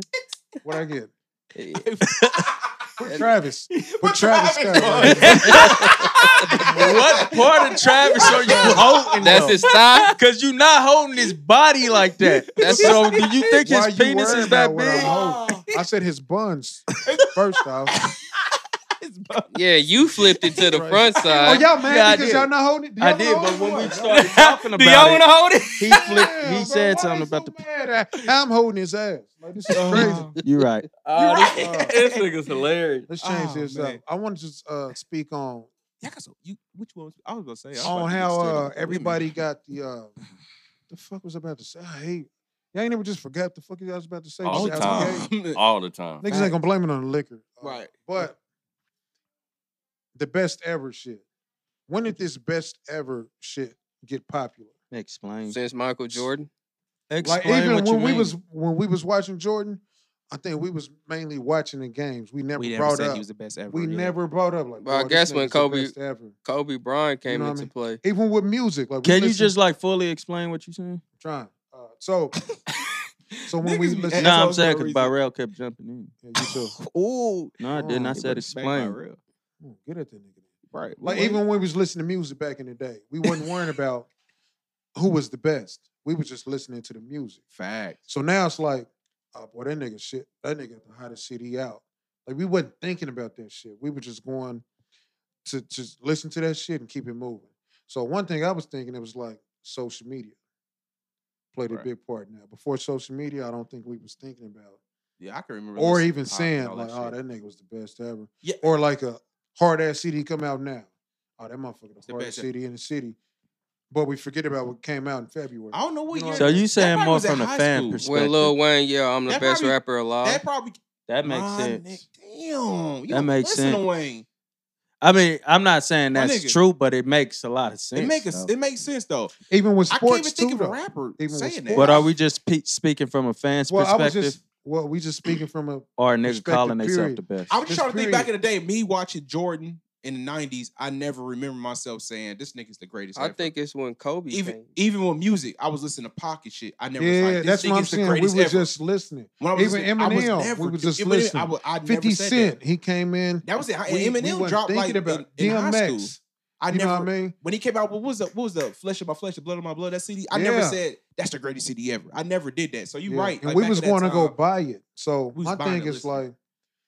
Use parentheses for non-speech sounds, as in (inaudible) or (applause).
What I get? Yeah. Put Travis. Put Put Travis Travis Scott. on. right (laughs) there. what part of Travis are you holding? (laughs) That's his thigh. because you're not holding his body like that. That's- so. Do you think Why his you penis worried is that about what I'm big? holding? (laughs) I said his buns first off. (laughs) Yeah, you flipped it to the Right. front Oh side. y'all mad Yeah, I because did. y'all not holding it? I did, but when (laughs) we started talking Do y'all about want to it, hold (laughs) he it? flipped. He said something about the. the. I'm holding his ass. Like this is Uh-huh. crazy. (laughs) You're right. Oh, You're right. this, this nigga's hilarious. Let's change Oh, this man. up. I want to just uh, speak on Yeah, cause you, what you want? I was gonna say I was about on to get how straight up uh, with the everybody women. got the uh, the fuck was I about to say. I hate y'all ain't ever just forgot the fuck I was about to say. All just the out time. gate. (laughs) All the time. Niggas ain't gonna blame it on the liquor, Uh, Right. But the best ever shit. When did this best ever shit get popular? Explain. Since Michael Jordan. Like even when we was when we was watching Jordan, I think we was mainly watching the games. We never We never brought said up. he was the best ever. we yeah. never brought up like. Well, I "Boy, this guess when nigga's the Kobe- best ever. Kobe Bryant came know what I into mean? play. even with music, like we Can you listen- just like fully explain what you're saying? trying? Uh, so, so when we Niggas be listen, That's No, all I'm for saying a because reason. Byrell kept jumping in. Yeah, you (laughs) too. Ooh, No, I Oh, didn't. I said explain. Ooh, good at that nigga. Right. Like even when we was listening to music back in the day, we wasn't worrying about who was the best. We was just listening to the music. fact. So now it's like, oh boy, that nigga shit, that nigga the hottest shit he out. Like we wasn't thinking about that shit. We were just going to just listen to that shit and keep it moving. So one thing I was thinking it was like social media played a Right. big part now. Before social media, I don't think we was thinking about Yeah, I can remember. or listening even to Pop and saying all like, "Oh, shit. that nigga was the best ever," Yeah. or like a hard ass CD come out now. Oh, that motherfucker, the the hardest best ever. Mm-hmm. CD in the city. but we forget about what came out in February. I don't know what You know year. So you that saying probably more was at from the high fan school. perspective. When Lil Wayne, yeah, I'm the That best probably- rapper alive. That probably That makes My sense. nigga, damn, you That don't makes listen to sense. Wayne. I mean, I'm not saying My that's nigga. true, but it makes a lot of sense. It makes though. it makes sense though. Even with I can't even sports think too, of a though. rapper Even with saying that. sports. But are we just pe- speaking from a fan's Well, I was perspective, just well, we just speaking (clears throat) from a or a nigga perspective, calling themselves period. the best? I was just Just trying to think period. back in the day, me watching Jordan in the '90s. I never remember myself saying this nigga's the greatest. I ever." think it's when Kobe even came. even with music, I was listening to pocket shit. I never. was yeah. like, this that's what I'm nigga's the saying. We greatest were ever. just listening. When I Even listening, I was Eminem, never- we were just Eminem, I, listening. would- I never Fifty said Cent, That. he came in. that was it. I- we- we Eminem wasn't dropped like thinking about in, in high DMX. school. I You never know what I mean? when he came out. What was the what was the flesh of my flesh, the blood of my blood? That CD. I never Yeah. said that's the greatest CD ever. I never did that. So you Yeah, right. And like, we back was in that going to go time, buy it. So we was my buying thing it, is listening. like,